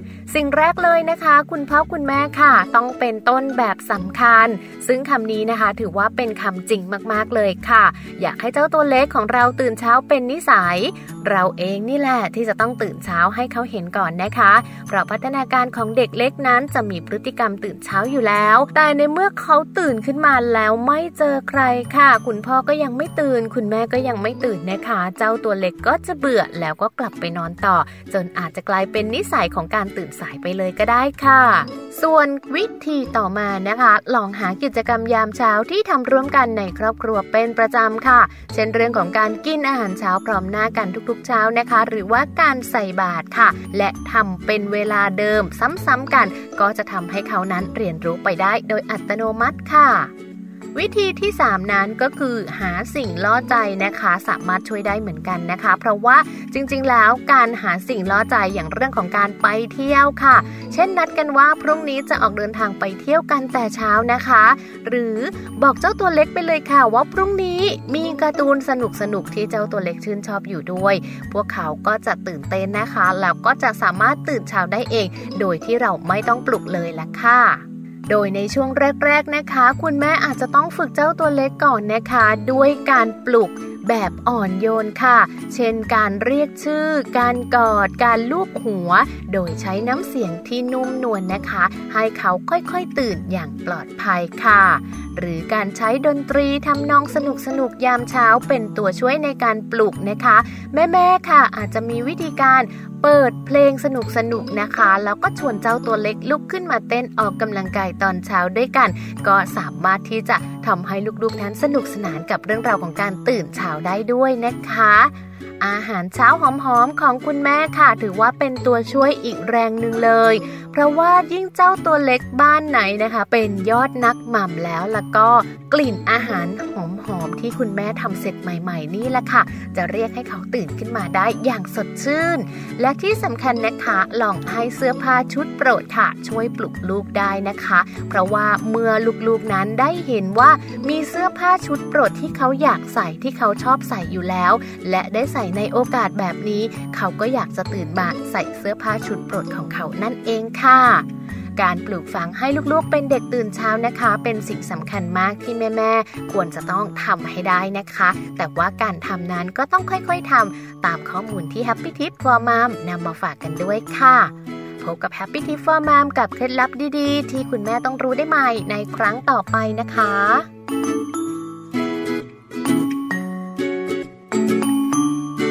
สิ่งแรกเลยนะคะ คุณพ่อคุณแม่ค่ะ ต้องเป็นต้นแบบสำคัญ ซึ่งคำนี้นะคะ ถือว่าเป็นคำจริงมากๆเลยค่ะ อยากให้เจ้าตัวเล็กของเราตื่นเช้าเป็นนิสัย เราเองนี่แหละที่จะต้องตื่นเช้าให้เขาเห็นก่อนนะคะ เพราะพัฒนาการของเด็กเล็กนั้นจะมีพฤติกรรมตื่นเช้าอยู่แล้ว แต่ในเมื่อเขาตื่นขึ้นมาแล้วไม่เจอใครค่ะ คุณพ่อก็ยังไม่ตื่น คุณแม่ก็ยังไม่ตื่นนะคะ เจ้าตัวเล็กก็จะเบื่อแล้วก็กลับไปนอนต่อ จนอาจจะกลายเป็นนิสัยของการตื่นสายไปเลยก็ได้ค่ะ ส่วนวิธีต่อมานะคะ ลองหากิจกรรมยามเช้าที่ทำร่วมกันในครอบครัวเป็นประจำค่ะ เช่นเรื่องของการกินอาหารเช้าพร้อมหน้ากันทุกๆ เช้านะคะ หรือว่าการใส่บาตรค่ะ และทำเป็นเวลาเดิมซ้ำๆกัน ก็จะทำให้เขานั้นเรียนรู้ไปได้โดยอัตโนมัติค่ะ วิธีที่ 3 นั้นก็คือหาสิ่งล่อใจนะคะ สามารถช่วยได้เหมือนกันนะคะ เพราะว่าจริงๆ แล้วการหาสิ่งล่อใจอย่างเรื่องของการไปเที่ยวค่ะ เช่นนัดกันว่าพรุ่งนี้จะออกเดินทางไปเที่ยวกันแต่เช้านะคะ หรือบอกเจ้าตัวเล็กไปเลยค่ะ ว่าพรุ่งนี้มีการ์ตูนสนุกๆที่เจ้าตัวเล็กชื่นชอบอยู่ด้วย พวกเขาก็จะตื่นเต้นนะคะแล้วก็จะสามารถตื่นเช้าได้เอง โดยที่เราไม่ต้องปลุกเลยละค่ะ โดยในช่วงแรก ๆนะคะ คุณแม่อาจจะต้องฝึกเจ้าตัวเล็กก่อนนะคะ ด้วยการปลุกแบบอ่อนโยนค่ะ เช่นการเรียกชื่อ การกอด การลูบหัว โดยใช้น้ำเสียงที่นุ่มนวลนนะคะ ให้เขาค่อยๆตื่นอย่างปลอดภัยค่ะ หรือการใช้ดนตรีทำนองสนุกสนุกๆยามเช้าเป็นตัวช่วยในการปลุกนะคะ แม่ๆค่ะ อาจจะมีวิธีการ เปิดเพลงสนุกสนุกๆนะคะ แล้วก็ชวนเจ้าตัวเล็กลุกขึ้นมาเต้นออกกำลังกายตอนเช้าด้วยกัน ก็สามารถที่จะทำให้ลูกๆนั้นสนุกสนานกับเรื่องราวของการตื่นเช้าได้ด้วยนะคะ อาหารเช้าหอมๆของคุณแม่ค่ะ ถือว่าเป็นตัวช่วยอีกแรงหนึ่งเลย เพราะว่ายิ่งเจ้าตัวเล็กบ้านไหนนะคะ เป็นยอดนักหม่ำแล้วแล้วก็กลิ่นอาหารหอมๆที่คุณแม่ทำเสร็จใหม่ ๆ นี่แหละค่ะ จะเรียกให้เขาตื่นขึ้นมาได้อย่างสดชื่น และที่สำคัญนะคะลองให้เสื้อผ้าชุดโปรดค่ะ ช่วยปลุกลูกได้นะคะ เพราะว่าเมื่อลูกๆนั้นได้เห็นว่ามีเสื้อผ้าชุดโปรดที่เขาอยากใส่ที่เขาชอบใส่อยู่แล้ว และได้ใส่ในโอกาสแบบนี้ เขาก็อยากจะตื่นมาใส่เสื้อผ้าชุดโปรดของเขานั่นเองค่ะ การปลูกฝังให้ลูกๆ เป็นเด็กตื่นเช้านะคะ เป็นสิ่งสำคัญมากที่แม่ๆควรจะต้องทำให้ได้นะคะ แต่ว่าการทำนั้นก็ต้องค่อยๆทำ ตามข้อมูลที่ Happy Tip for Mom นำมาฝากกันด้วยค่ะ พบกับ Happy Tip for Mom กับเคล็ดลับดีๆ ที่คุณแม่ต้องรู้ได้ใหม่ในครั้งต่อไปนะคะ